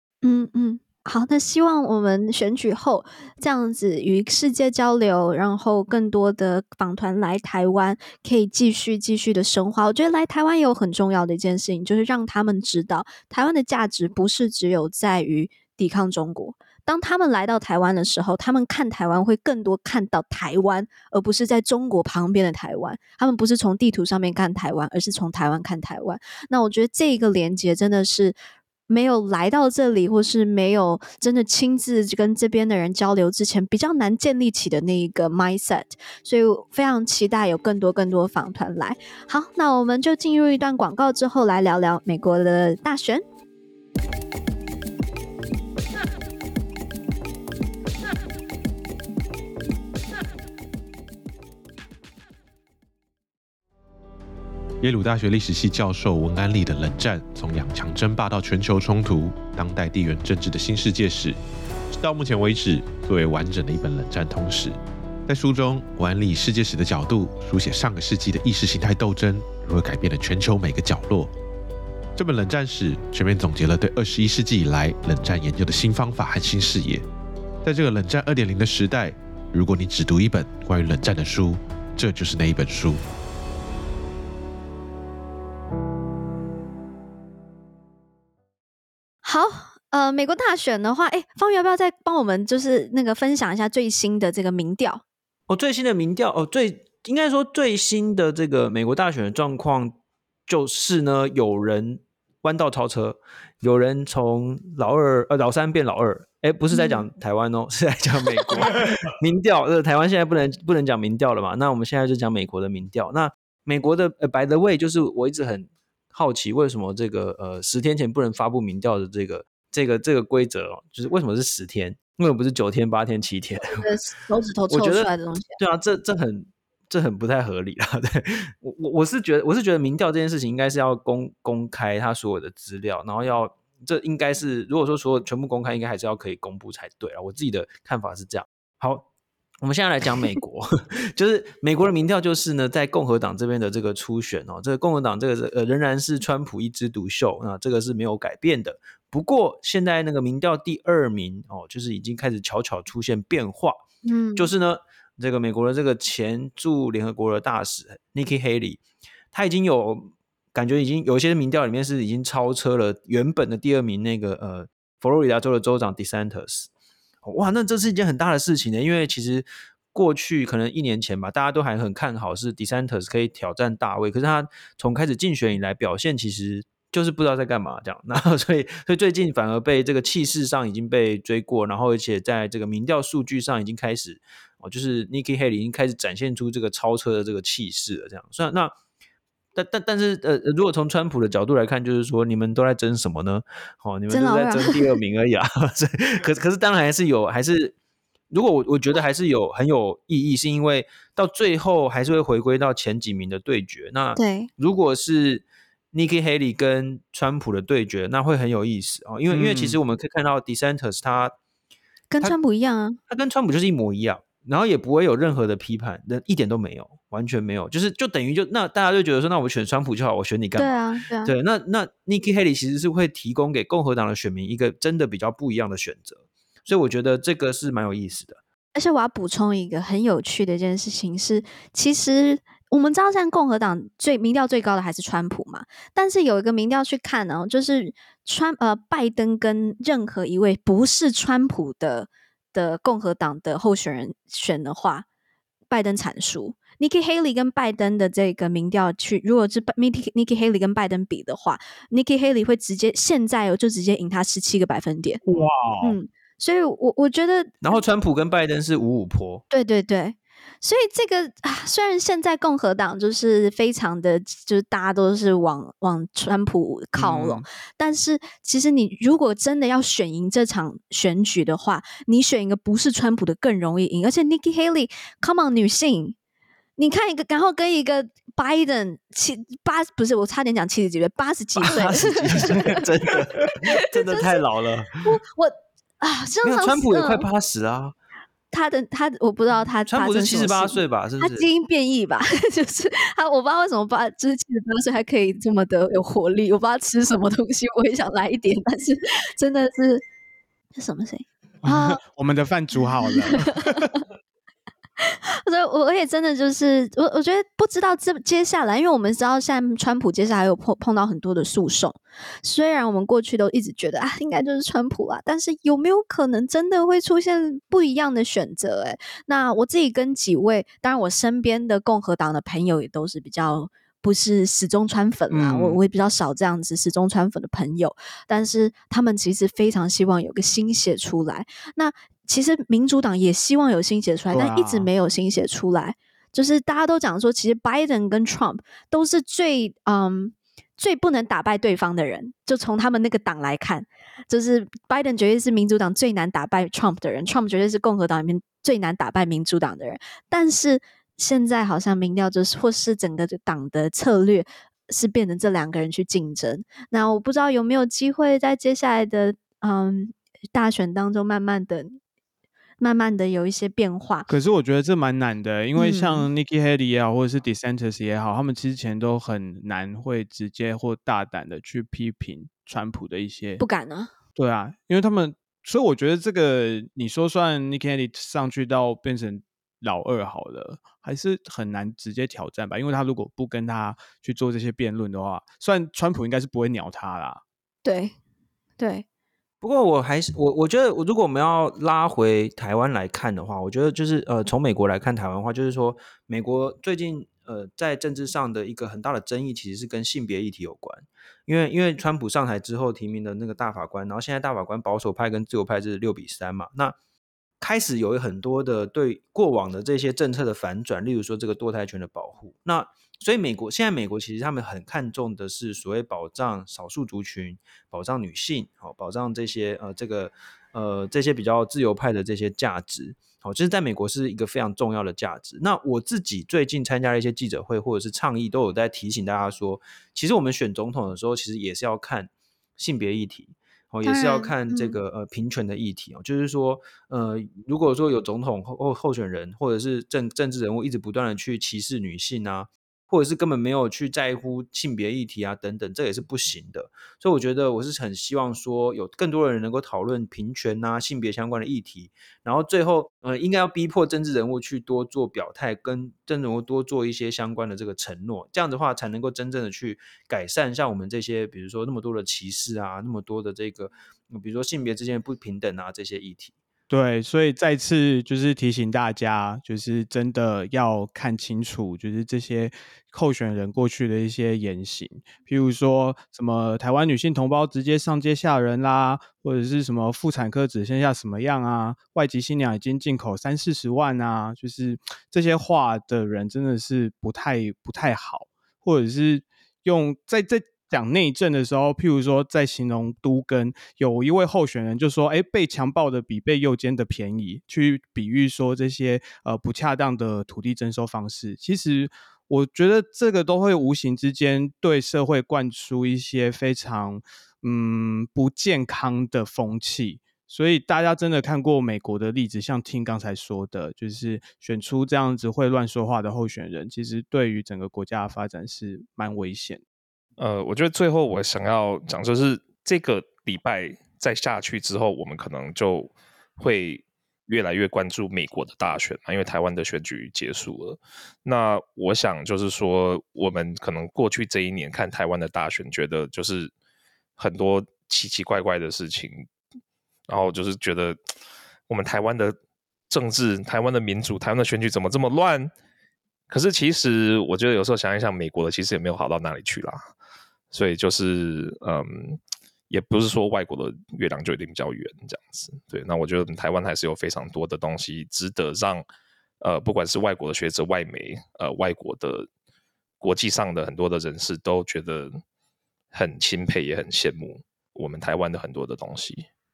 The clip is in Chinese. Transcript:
嗯嗯。好，那希望我们选举后这样子与世界交流，然后更多的访团来台湾，可以继续继续的深化。我觉得来台湾也有很重要的一件事情，就是让他们知道台湾的价值不是只有在于抵抗中国。当他们来到台湾的时候，他们看台湾会更多看到台湾，而不是在中国旁边的台湾。他们不是从地图上面看台湾，而是从台湾看台湾。那我觉得这一个连接真的是。没有来到这里，或是没有真的亲自跟这边的人交流之前，比较难建立起的那一个 mindset，所以非常期待有更多更多访团来。好，那我们就进入一段广告之后，来聊聊美国的大选。耶鲁大学历史系教授文安利的《冷战：从两强争霸到全球冲突——当代地缘政治的新世界史》，是到目前为止最为完整的一本冷战通史。在书中，文安利以世界史的角度书写上个世纪的意识形态斗争如何改变了全球每个角落。这本冷战史全面总结了对二十一世纪以来冷战研究的新方法和新视野。在这个冷战二点零的时代，如果你只读一本关于冷战的书，这就是那一本书。呃，美国大选的话，哎，方宇要不要再帮我们就是那个分享一下最新的这个民调？哦，最新的民调，哦，最应该说最新的这个美国大选的状况，就是呢，有人弯道超车，有人从老二呃老三变老二。哎，不是在讲台湾哦，嗯、是在讲美国民调。呃，台湾现在不能不能讲民调了嘛？那我们现在就讲美国的民调。那美国的呃，by the way，就是我一直很好奇，为什么这个呃十天前不能发布民调的这个这个这个规则哦，就是为什么是十天？为什么不是九天、八天、七天？手指头凑出来的东西。对啊，这这很这很不太合理啊！对我我我是觉得我是觉得民调这件事情应该是要公公开他所有的资料，然后要。这应该是，如果说所有全部公开，应该还是要可以公布才对啊。我自己的看法是这样。好，我们现在来讲美国，就是美国的民调，就是呢，在共和党这边的这个初选哦，这个共和党这个呃仍然是川普一枝独秀，那这个是没有改变的。不过现在那个民调第二名哦，就是已经开始悄悄出现变化，嗯，就是呢，这个美国的这个前驻联合国的大使 Nikki Haley，他已经有。感觉已经有一些民调里面是已经超车了原本的第二名那个呃佛罗里达州的州长 DeSantis，哇，那这是一件很大的事情呢，因为其实过去可能一年前吧，大家都还很看好是 DeSantis 可以挑战大卫，可是他从开始竞选以来表现其实就是不知道在干嘛这样，然后所以所以最近反而被这个气势上已经被追过，然后而且在这个民调数据上已经开始哦，就是 Nikki Haley 已经开始展现出这个超车的这个气势了，这样，虽然那。但但但是呃，如果从川普的角度来看，就是说你们都在争什么呢？哦，你们都在争第二名而已啊。所以，可是可是当然还是有，还是如果我我觉得还是有很有意义，是因为到最后还是会回归到前几名的对决。那对，如果是 Nikki Haley 跟川普的对决，那会很有意思哦。因为、嗯、因为其实我们可以看到 d e s a n t e r s 他跟川普一样啊，他跟川普就是一模一样。然后也不会有任何的批判，那一点都没有，完全没有，就是就等于就那大家就觉得说，那我选川普就好，我选你干嘛？对啊，对啊，对，那那 Nikki Haley 其实是会提供给共和党的选民一个真的比较不一样的选择，所以我觉得这个是蛮有意思的。而且我要补充一个很有趣的一件事情是，其实我们知道现在共和党最民调最高的还是川普嘛，但是有一个民调去看呢，就是川呃拜登跟任何一位不是川普的。的共和党的候选人选的话，拜登惨输。Nikki Haley 跟拜登的这个民调去，如果是 Nikki Nikki Haley 跟拜登比的话，Nikki Haley 会直接现在哦就直接赢他十七个百分点。哇，嗯，所以我我觉得，然后川普跟拜登是五五坡。对对对。所以这个啊，虽然现在共和党就是非常的，就是大家都是往往川普靠拢，嗯，但是其实你如果真的要选赢这场选举的话，你选一个不是川普的更容易赢。而且 Nikki Haley，come on，女性，你看一个，然后跟一个 Biden 七八不是，我差点讲七十几岁，八十几岁，真的真的太老了。我我啊，川普也快八十啊。他的他我不知道他川普是七十八岁吧？是不是？他基因变异吧？就是他，我不知道为什么八就是七十八岁还可以这么的有活力。我不知道吃什么东西，我也想来一点，但是真的是是什么声音 啊？我们的饭煮好了。所以，我我也真的就是我，我觉得不知道这接下来，因为我们知道现在川普接下来有碰碰到很多的诉讼。虽然我们过去都一直觉得啊，应该就是川普啊，但是有没有可能真的会出现不一样的选择？诶，那我自己跟几位，当然我身边的共和党的朋友也都是比较不是死忠川粉啦，嗯、我我也比较少这样子死忠川粉的朋友，但是他们其实非常希望有个新血出来。那其实民主党也希望有新血出来，但一直没有新血出来。就是大家都讲说，其实 Biden 跟 Trump 都是最嗯最不能打败对方的人。就从他们那个党来看，就是 Biden 绝对是民主党最难打败 Trump 的人，Trump 绝对是共和党里面最难打败民主党的人。但是现在好像民调就是或是整个党的策略是变成这两个人去竞争。那我不知道有没有机会在接下来的嗯大选当中，慢慢的。慢慢的有一些变化，可是我觉得这蛮难的，因为像 Nikki Haley 也好，或者是 DeSantis 也好，他们之前都很难会直接或大胆的去批评川普的一些，不敢呢？对啊，因为他们，所以我觉得这个你说算 Nikki Haley 上去到变成老二好了，还是很难直接挑战吧？因为他如果不跟他去做这些辩论的话，虽然川普应该是不会鸟他啦，对，对。不过我还是我我觉得，如果我们要拉回台湾来看的话，我觉得就是呃，从美国来看台湾的话，就是说美国最近呃，在政治上的一个很大的争议，其实是跟性别议题有关。因为因为川普上台之后提名的那个大法官，然后现在大法官保守派跟自由派是六比三嘛，那开始有很多的对过往的这些政策的反转，例如说这个堕胎权的保护。那所以美国现在美国其实他们很看重的是所谓保障少数族群、保障女性，好保障这些呃这个呃这些比较自由派的这些价值。哦，这是在美国是一个非常重要的价值。那我自己最近参加了一些记者会或者是倡议，都有在提醒大家说，其实我们选总统的时候，其实也是要看性别议题，哦，也是要看这个呃平权的议题哦。就是说，呃，如果说有总统候候选人或者是政政治人物一直不断的去歧视女性啊。或者是根本没有去在乎性别议题啊，等等，这也是不行的。所以我觉得我是很希望说，有更多的人能够讨论平权啊、性别相关的议题，然后最后呃，应该要逼迫政治人物去多做表态，跟政治人物多做一些相关的这个承诺，这样的话才能够真正的去改善像我们这些，比如说那么多的歧视啊，那么多的这个，比如说性别之间的不平等啊这些议题。对，所以再次就是提醒大家，就是真的要看清楚，就是这些候选人过去的一些言行，譬如说什么台湾女性同胞直接上街吓人啦，或者是什么妇产科只剩下什么样啊，外籍新娘已经进口三四十万啊，就是这些话的人真的是不太不太好，或者是用在在。讲内政的时候，譬如说在形容都更，有一位候选人就说：“哎，被强暴的比被诱奸的便宜。”去比喻说这些呃不恰当的土地征收方式。其实我觉得这个都会无形之间对社会灌输一些非常嗯不健康的风气。所以大家真的看过美国的例子，像听刚才说的，就是选出这样子会乱说话的候选人，其实对于整个国家的发展是蛮危险。呃，我觉得最后我想要讲，就是这个礼拜再下去之后，我们可能就会越来越关注美国的大选嘛，因为台湾的选举结束了。那我想就是说，我们可能过去这一年看台湾的大选，觉得就是很多奇奇怪怪的事情，然后就是觉得我们台湾的政治、台湾的民主、台湾的选举怎么这么乱？可是其实我觉得有时候想一想，美国的其实也没有好到哪里去啦。所以就是，嗯，也不是说外国的月亮就一定比较圆这样子。对，那我觉得台湾还是有非常多的东西值得让，呃，不管是外国的学者、外媒，呃，外国的国际上的很多的人士都觉得很钦佩，也很羡慕我们台湾的很多的东西。